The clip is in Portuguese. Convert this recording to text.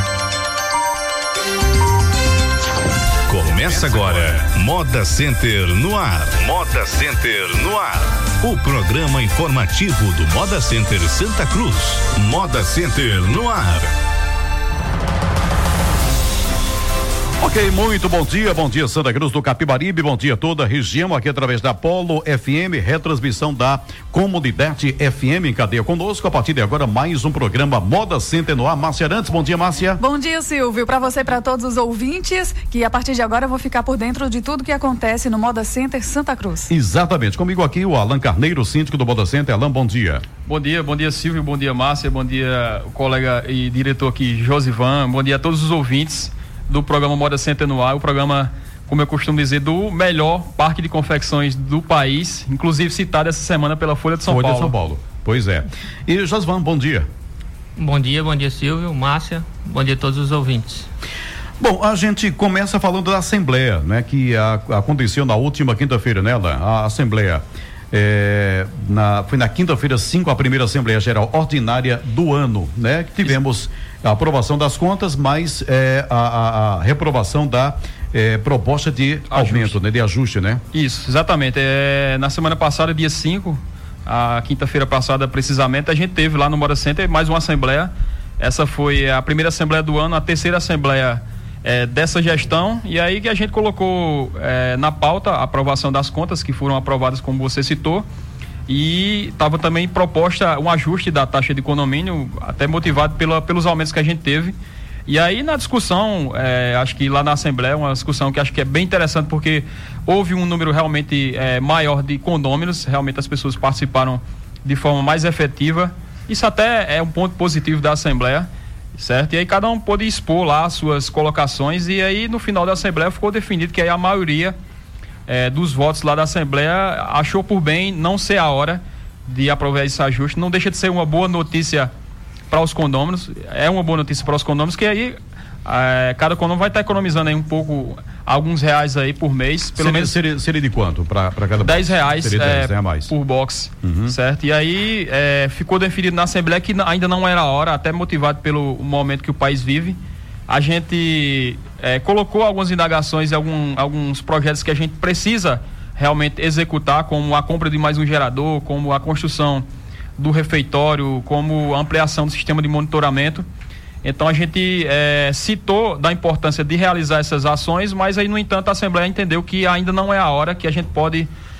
Começa agora, Moda Center no ar. Moda Center no ar. O programa informativo do Moda Center Santa Cruz. Moda Center no ar. Ok, muito bom dia, bom dia Santa Cruz do Capibaribe, bom dia toda a região aqui através da Polo FM, retransmissão da Comunidade FM em cadeia conosco. A partir de agora, mais um programa Moda Center no ar. Márcia Arantes, bom dia, Márcia. Bom dia, Silvio. Para você e para todos os ouvintes, que a partir de agora eu vou ficar por dentro de tudo que acontece no Moda Center Santa Cruz. Exatamente. Comigo aqui o Alan Carneiro, síndico do Moda Center. Alan, bom dia. Bom dia, bom dia, Silvio, bom dia, Márcia, bom dia, o colega e diretor aqui, Josivan, bom dia a todos os ouvintes do programa Moda Center no ar, o programa, como eu costumo dizer, do melhor parque de confecções do país, inclusive citado essa semana pela Folha de São Folha Paulo. de São Paulo. Pois é. E Josvan, bom dia. Bom dia, bom dia Silvio, Márcia, bom dia a todos os ouvintes. Bom, a gente começa falando da Assembleia, né? Que a, aconteceu na última quinta-feira, né, A Assembleia. É, na, foi na quinta-feira, 5, a primeira Assembleia Geral Ordinária do ano, né? Que tivemos a aprovação das contas, mas é, a, a, a, reprovação da é, proposta de ajuste. aumento, né? De ajuste, né? Isso, exatamente. É, na semana passada, dia 5, a quinta-feira passada precisamente, a gente teve lá no Mora Center mais uma Assembleia. Essa foi a primeira Assembleia do ano, a terceira Assembleia é, dessa gestão. E aí que a gente colocou é, na pauta a aprovação das contas que foram aprovadas como você citou. E estava também proposta um ajuste da taxa de condomínio até motivado pela, pelos aumentos que a gente teve. E aí na discussão é, acho que lá na Assembleia uma discussão que acho que é bem interessante porque houve um número realmente é, maior de condôminos. Realmente as pessoas participaram de forma mais efetiva. Isso até é um ponto positivo da Assembleia certo? E aí cada um pôde expor lá suas colocações e aí no final da Assembleia ficou definido que aí a maioria é, dos votos lá da Assembleia achou por bem não ser a hora de aprovar esse ajuste. Não deixa de ser uma boa notícia para os condôminos, é uma boa notícia para os condôminos, que aí é, cada condomínio vai estar tá economizando aí um pouco, alguns reais aí por mês. Pelo seria, menos seria, seria de quanto para cada 10 reais, seria 10, é, mais. por box, uhum. certo? E aí é, ficou definido na Assembleia que ainda não era a hora, até motivado pelo momento que o país vive. A gente é, colocou algumas indagações e algum, alguns projetos que a gente precisa realmente executar, como a compra de mais um gerador, como a construção do refeitório, como a ampliação do sistema de monitoramento. Então a gente é, citou da importância de realizar essas ações, mas aí, no entanto, a Assembleia entendeu que ainda não é a hora, que a gente pode